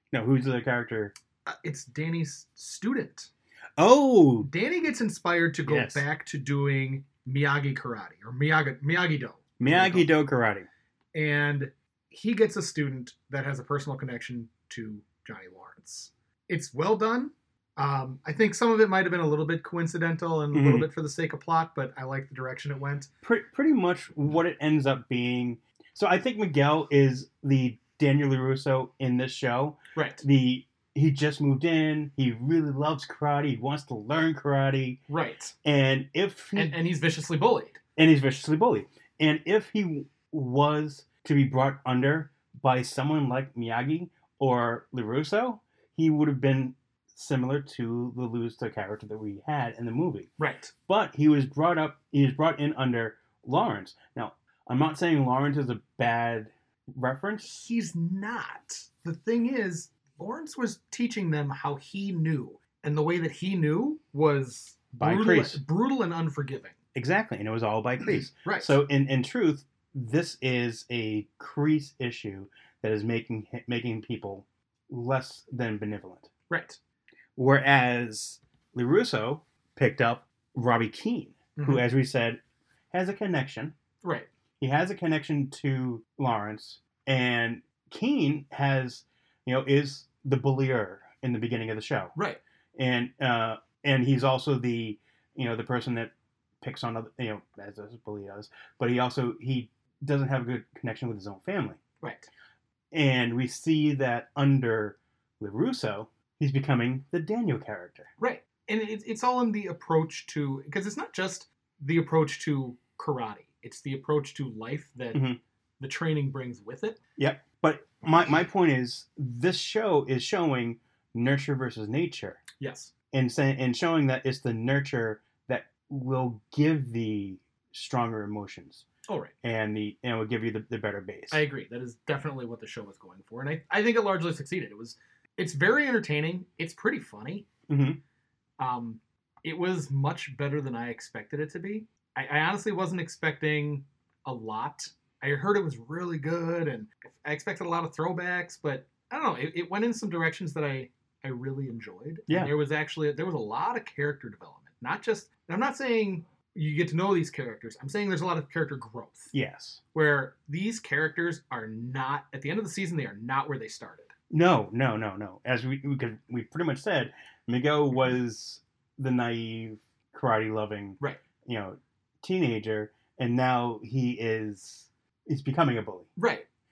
no, who's the character? Uh, it's Danny's student. Oh, Danny gets inspired to go Yes. back to doing Miyagi karate or Miyagi Miyagi Do, Miyagi Do Karate. and he gets a student that has a personal connection to Johnny Lawrence. It's well done. Um, I think some of it might have been a little bit coincidental and a little Mhm. bit for the sake of plot, but I like the direction it went. Pre- pretty much what it ends up being. So I think Miguel is the Daniel Larusso in this show. Right, The he just moved in. He really loves karate. He wants to learn karate. right, And if he, and and he's viciously bullied. and he's viciously bullied. And if he was to be brought under by someone like Miyagi or LaRusso, he would have been similar to the Lusa character that we had in the movie. Right, But he was brought up, he was brought in under Lawrence. Now, I'm not saying Lawrence is a bad reference. he's not. The thing is, Lawrence was teaching them how he knew, and the way that he knew was By brutal, crease. brutal and unforgiving. Exactly. And it was all by Crease. Right. So, in, in truth, this is a Crease issue that is making, making people less than benevolent. right. Whereas LaRusso picked up Robbie Keane, who, Mhm. as we said, has a connection. right. He has a connection to Lawrence, and Keane has, you know, is the bullier in the beginning of the show, Right. and uh, and he's also the, you know, the person that picks on other, you know, as a bully does. But he also he doesn't have a good connection with his own family, Right. and we see that under LaRusso, he's becoming the Daniel character. Right. And it, it's all in the approach to because it's not just the approach to karate; it's the approach to life that Mhm. the training brings with it. But my, my point is, this show is showing nurture versus nature, Yes. and saying and showing that it's the nurture that will give the stronger emotions All right. and the and will give you the, the better base. I agree. That is definitely what the show was going for, and I, I think it largely succeeded. It was it's very entertaining. It's pretty funny. Mhm. Um, it was much better than I expected it to be. I, I honestly wasn't expecting a lot. I heard it was really good, and I expected a lot of throwbacks, but I don't know. It, it went in some directions that I I really enjoyed. Yeah. And there was actually there was a lot of character development. Not just and I'm not saying you get to know these characters. I'm saying there's a lot of character growth yes. where these characters are not at the end of the season they are not where they started No, no, no, no. As we we, could, we pretty much said, Mm-hmm. Miguel was the naive, karate loving, Right. you know, teenager, and now he is he's becoming a bully. right